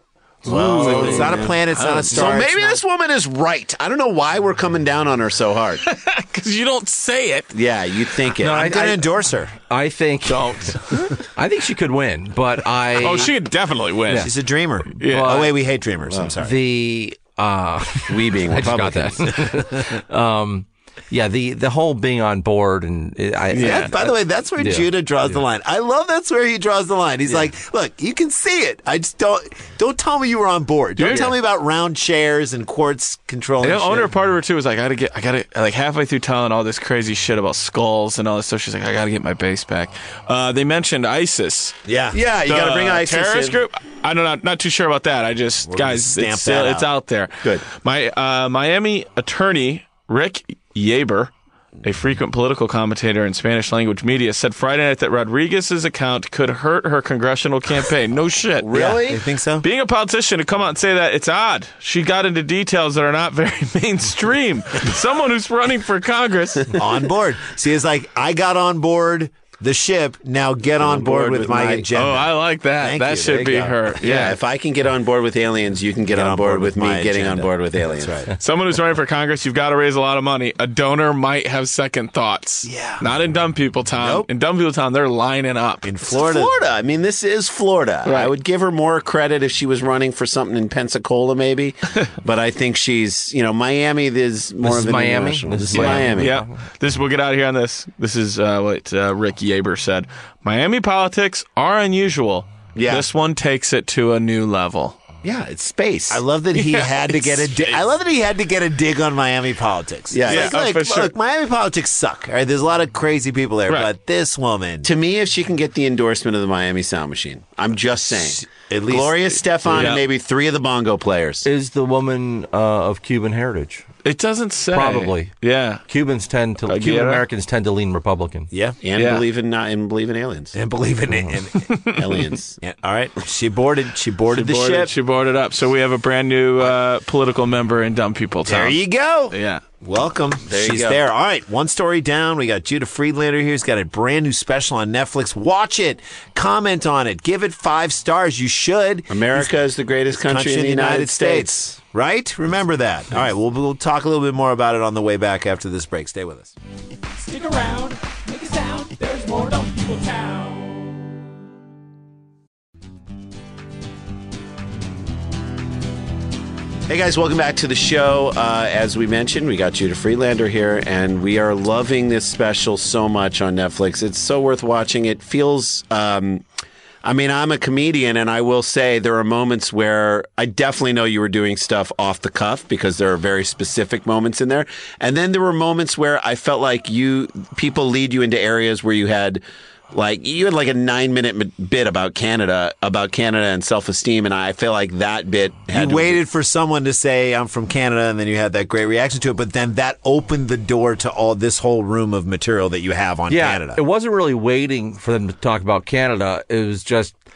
So it's not a planet, it's not a Oh, So star. it's maybe not- this woman is right. I don't know why we're coming down on her so hard. Because you don't say it. yeah, you think it. I'm going to endorse her. I think Don't. I think she could win, but I Oh, she could definitely win. She's a dreamer. Yeah. Oh, wait, we hate dreamers. I'm sorry. the uh, we being I just got Republicans. that. um, yeah, the the whole being on board and uh, I, That- by the way, that's where Yeah. Judah draws the line. I love that's where he draws the line. He's like, "Look, you can see it. I just don't. Don't tell me you were on board. Don't Yeah. tell me about round chairs and quartz control." The and shit. owner of part of her too was like, I gotta get, I gotta like halfway through telling all this crazy shit about skulls and all this stuff. She's like, I gotta get my base back. Uh, they mentioned ISIS. yeah, Yeah, you The got to bring ISIS terrorist in. group. I don't know, not too sure about that. I just guys, stamp it's, still, that it's out. out there. Good. My uh, Miami attorney Rick Yaber. A frequent political commentator in Spanish language media said Friday night that Rodriguez's account could hurt her congressional campaign. No shit. You think so? Being a politician to come out and say that, it's odd. She got into details that are not very mainstream. Someone who's running for Congress. Oh, on board. See, it's like I got on board the ship. Now get on, board, with, my, agenda. Oh, I like that. Thank that you. There should you be go. her. Yeah, Yeah. if I can get on board with aliens, you can get, on, board, with, my me getting on agenda. board with aliens. That's right. Someone who's running for Congress, you've got to raise a lot of money. A donor might have second thoughts. Yeah. Not in dumb people town. Nope. In dumb people town, they're lining up. In Florida, Florida. I mean, this is Florida. Right. I would give her more credit if she was running for something in Pensacola, maybe. but I think she's, you know, Miami is more This of is an Miami? international- This This is is Miami. Miami. Yeah. This we'll get out of here on this. This is uh, what uh, Rick Yaber said. Miami politics are unusual. Yeah. This one takes it to a new level. Yeah, it's space. I love that he Yeah, had to it's get a. Di- I love that he had to get a dig on Miami politics. Yeah, It's yeah. like, Oh, like, for sure. look, Miami politics suck. All right, there's a lot of crazy people there, Right. but this woman, to me, if she can get the endorsement of the Miami Sound Machine, I'm just saying. At least- Gloria Stefan Yeah. and maybe three of the bongo players. is the woman uh, of Cuban heritage. It doesn't say. Probably. Yeah. Cubans tend to Aguilera? Cuban Americans tend to lean Republican. yeah, and Yeah. believe in not and believe in aliens. and believe in it. And, aliens. Yeah, all right, she boarded. She boarded the boarded- ship. Mm. She boarded up. So we have a brand new uh, political member in Dumb People Town. there you go. yeah. Welcome. There you She's go. there. All right. One story down. We got Judah Friedlander here. He's got a brand new special on Netflix. Watch it. Comment on it. Give it five stars. You should. America is the greatest country, in the United, States. Right? Remember that. All right. We'll, we'll talk a little bit more about it on the way back after this break. Stay with us. Stick around, make a sound, there's more Dumb People Town. Hey guys, welcome back to the show. Uh, as we mentioned, we got Judah Freelander here, and we are loving this special so much on Netflix. It's so worth watching. It feels. Um, I mean, I'm a comedian, and I will say there are moments where I definitely know you were doing stuff off the cuff because there are very specific moments in there. And then there were moments where I felt like you people lead you into areas where you had like you had like a nine minute m- bit about Canada, about Canada and self esteem, and I feel like that bit You had to- waited for someone to say I'm from Canada, and then you had that great reaction to it. But then that opened the door to all this whole room of material that you have on yeah, Canada. It wasn't really waiting for them to talk about Canada. It was just,